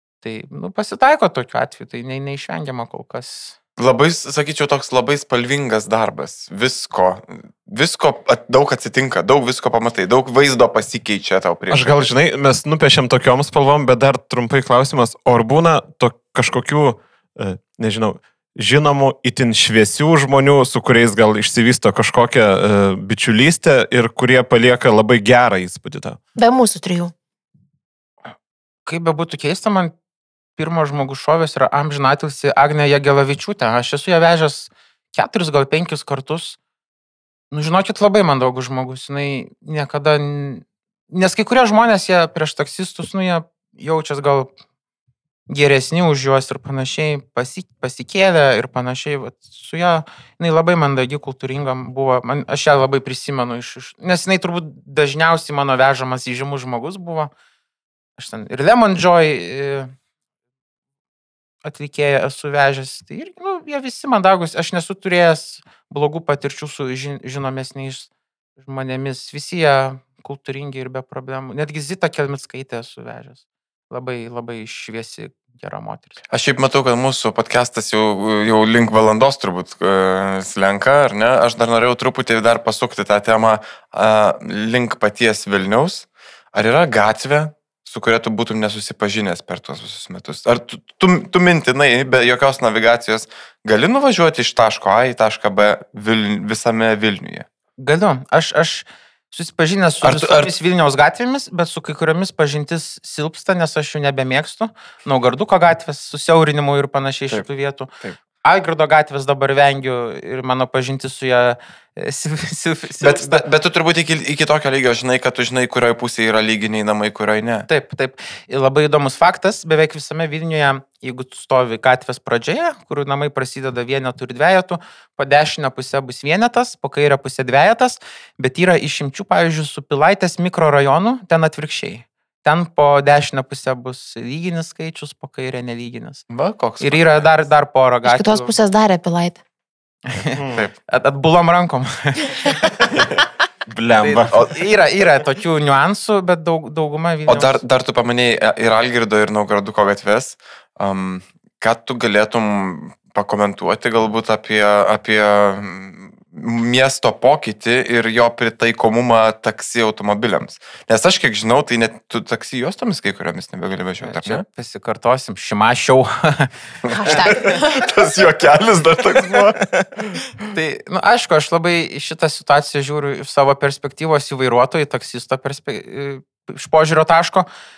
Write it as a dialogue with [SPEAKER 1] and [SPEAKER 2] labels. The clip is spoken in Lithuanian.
[SPEAKER 1] Tai, nu, pasitaiko tokiu atveju, tai ne, neišvengiama kol kas.
[SPEAKER 2] Labai, sakyčiau, toks labai spalvingas darbas. Visko. Visko at- daug atsitinka, daug visko pamatai, daug vaizdo pasikeičia tau prieš.
[SPEAKER 3] Aš gal, žinai, mes nupiešėm tokiom spalvom, bet dar trumpai klausimas, ar būna to kažkokių, e, nežinau, žinomų, itin šviesių žmonių, su kuriais gal išsivysto kažkokia e, bičiulystė ir kurie palieka labai gerą įspūdį tau?
[SPEAKER 4] Be mūsų trijų.
[SPEAKER 1] Kaip be būtų keista, man pirmas žmogus šovės yra amžinatilsi Agnė Jagelavičiūtė. Aš esu ją vežęs keturis, gal penkis kartus. Nu, žinokit, labai mandagus žmogus. Jis niekada... Nes kai kurie žmonės, jie prieš taksistus, nu, jie jaučias gal geresni už juos ir panašiai, pasi, pasikėlė ir panašiai. Vat, su ją, jinai labai mandagi, kultūringa buvo. Man, aš ją labai prisimenu, iš, iš, nes jinai turbūt dažniausiai mano vežamas įžymus žmogus buvo. Aš ten ir Lemon Joy atlikėją esu vežęs. Tai irgi, nu, jie visi mandagus. Aš nesu turėjęs blogų patirčių su žin, žinomesniais žmonėmis. Visi jie kultūringi ir be problemų. Netgi Zita Kelmitskaitė esu vežęs. Labai, labai šviesi, gera moteris.
[SPEAKER 2] Aš šiaip matau, kad mūsų podcastas jau, jau link valandos turbūt e, slenka, ar ne? Aš dar norėjau truputį dar pasukti tą temą e, link paties Vilniaus. Ar yra gatvė, su kuria tu būtum nesusipažinęs per tuos visus metus? Ar tu, tu, tu mintinai, be jokios navigacijos, gali nuvažiuoti iš taško A į tašką B Viln, visame Vilniuje?
[SPEAKER 1] Galiu. Aš, aš susipažinęs su
[SPEAKER 2] Ar tu- ar-
[SPEAKER 1] visomis Vilniaus gatvėmis, bet su kai kuriomis pažintis silpsta, nes aš jų nebemėgstu. Naugarduko gatvės, susiaurinimu ir panašiai
[SPEAKER 2] Taip,
[SPEAKER 1] šitų vietų.
[SPEAKER 2] taip.
[SPEAKER 1] Algirdo gatvės dabar vengiu ir mano pažintis su ją e,
[SPEAKER 2] Bet, bet, bet tu turbūt iki, iki tokio lygio žinai, kad tu žinai, kurioje pusėje yra lyginiai namai, kurioje ne.
[SPEAKER 1] Taip, taip. Ir labai įdomus faktas, beveik visame Vilniuje, jeigu tu stovi gatvės pradžioje, kur namai prasideda vienetų ir dviejatų, po dešinę pusę bus vienetas, po kairę pusę dviejatas, bet yra išimčių, pavyzdžiui, su Pilaitės mikrorajonu, ten atvirkščiai. Ten po dešinę pusę bus lyginis skaičius, po kairę nelyginis.
[SPEAKER 2] Va, koks.
[SPEAKER 1] Ir yra dar, dar pora
[SPEAKER 4] Iš
[SPEAKER 1] gatvių.
[SPEAKER 4] kitos pusės darė pilaitę.
[SPEAKER 2] Taip.
[SPEAKER 1] At, atbulom rankom.
[SPEAKER 3] Blemba.
[SPEAKER 1] Tai, o, yra, yra tokių niuansų, bet daug, dauguma
[SPEAKER 2] O
[SPEAKER 1] Vilniaus.
[SPEAKER 2] dar, dar tu paminėjai ir Algirdo, ir Naugraduko gatves. Um, ką tu galėtum pakomentuoti galbūt apie, apie miesto pokytį ir jo pritaikomumą taksi automobiliams? Nes aš kiek žinau, tai net tu taksi juostomis kai kuriomis nebegali važiuoti, ar ne?
[SPEAKER 1] pasikartosim, šimašiau.
[SPEAKER 2] Tas juokelis dar toks buvo.
[SPEAKER 1] tai, na, nu, aišku, aš labai šitą situaciją žiūriu iš savo perspektyvos į vairuotojų, taksisto perspe... iš požiūrio taško.